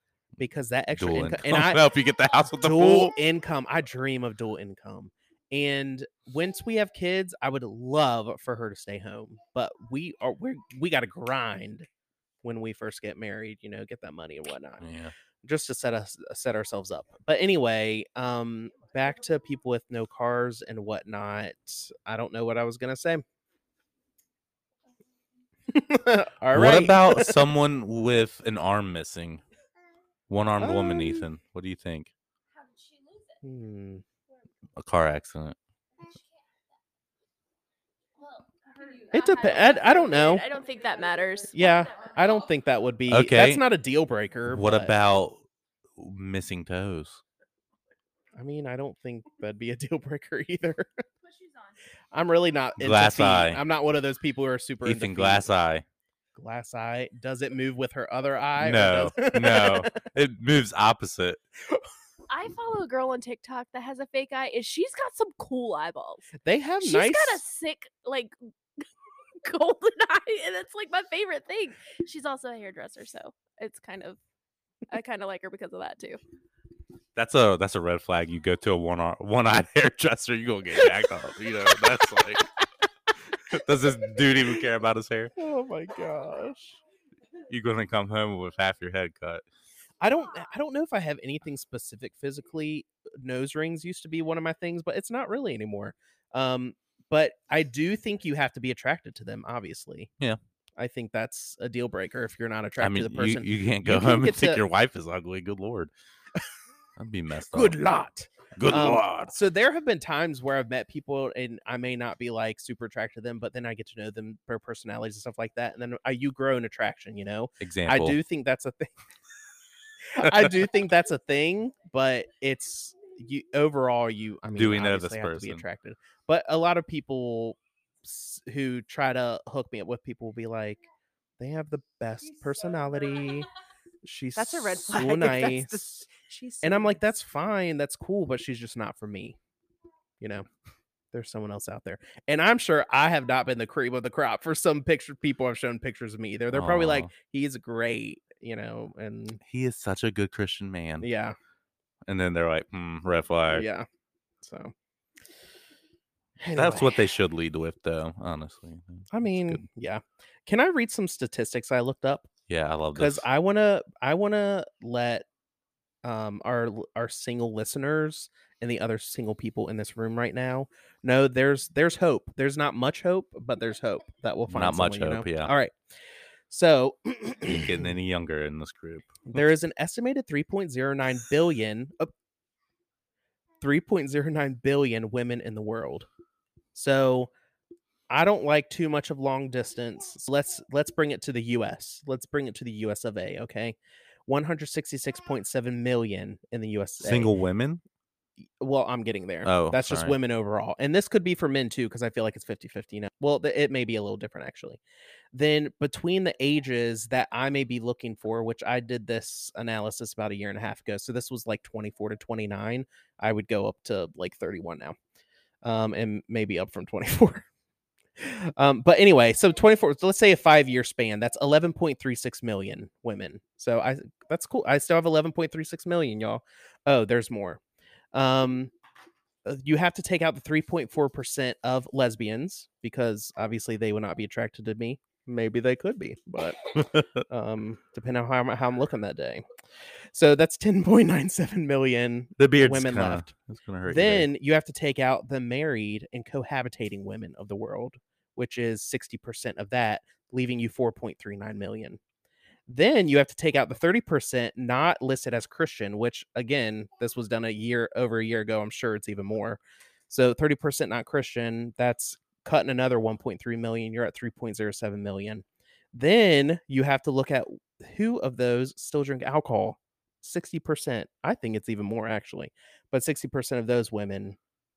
because that extra dual income, and income. I help you get the house with the dual pool. income. I dream of dual income. And once we have kids, I would love for her to stay home. But we are we are we got to grind when we first get married. You know, get that money and whatnot, Yeah. just to set us uh, set ourselves up. But anyway, um, back to people with no cars and whatnot. I don't know what I was gonna say. All right. What about someone with an arm missing? One armed woman, Um, Ethan. What do you think? Hmm. A car accident. It depends. I, I don't know. i don't think that matters Yeah, I don't think that would be. Okay. that's not a deal breaker. What but- about missing toes? I mean, I don't think that'd be a deal breaker either. I'm really not into Glass feet. eye. I'm not one of those people who are super into Ethan, feet. glass eye. glass eye. Does it move with her other eye? or No, does- no. It moves opposite. I follow a girl on TikTok that has a fake eye. Is she's got some cool eyeballs? they have She's nice. got a sick like golden eye, and it's like my favorite thing. She's also a hairdresser, so it's kind of I kind of like her because of that too. That's a that's a red flag. You go to a one one eyed hairdresser, you gonna get jacked off. You know, that's like does this dude even care about his hair? oh my gosh. You're gonna come home with half your head cut. I don't Ah. I don't know if I have anything specific physically. uh, Nose rings used to be one of my things, but it's not really anymore. Um, but I do think you have to be attracted to them, obviously. Yeah. I think that's a deal breaker if you're not attracted to the I mean, you- person. you, can't go You can home and get think to- your wife is ugly. Good lord, I'd be messed Good up. lot. Good Um, lord. So there have been times where I've met people and I may not be like super attracted to them, but then I get to know them, their personalities and stuff like that. And then I, you grow an attraction, you know? Example. I do think that's a thing. I do think that's a thing, but it's you overall you I mean Do we know this obviously have to be person? attracted. But a lot of people s- who try to hook me up with people will be like they have the best personality. She's That's a red flag. So if that's the- nice. she's so and I'm like nice. that's fine, that's cool, but she's just not for me. You know. There's someone else out there. And I'm sure I have not been the cream of the crop for some picture people have shown pictures of me either. They're probably like Aw. he's great, you know, and He is such a good Christian man. yeah, And then they're like, hmm, red flag. yeah. So That's Anyway, what they should lead with, though. Honestly. I That's mean. good. Yeah. Can I read some statistics I looked up yeah, I love because this. I wanna I wanna let um our l- our single listeners and the other single people in this room right now know there's there's hope. There's not much hope, but there's hope that we'll find Not much someone, you hope, know? yeah. All right. So Ain't getting any younger in this group. there is an estimated 3.09 billion uh, 3.09 billion women in the world so i don't like too much of long distance so let's let's bring it to the us let's bring it to the us of a okay 166.7 million in the us Single women? well i'm getting there Oh, that's just sorry. women overall and this could be for men too because i feel like it's 50 50 now well th- it may be a little different actually then between the ages that i may be looking for which i did this analysis about a year and a half ago so this was like 24 to 29 i would go up to like 31 now um and maybe up from 24 um but anyway so 24 so let's say a five year span that's 11.36 million women so i that's cool i still have 11.36 million y'all oh there's more um uh, you have to take out the 3.4% of lesbians because obviously they would not be attracted to me. Maybe they could be, but um, depending on how I'm, how I'm looking that day. So that's 10.97 million The beard's women kinda, left. It's gonna hurt. your day. Then you have to take out the married and cohabitating women of the world, which is 60% of that, leaving you 4.39 million. Then you have to take out the 30% not listed as Christian, which again, this was done a year over a year ago. I'm sure it's even more. So 30% not Christian, that's cutting another 1.3 million. You're at 3.07 million. Then you have to look at who of those still drink alcohol. 60%. I think it's even more actually but 60% of those women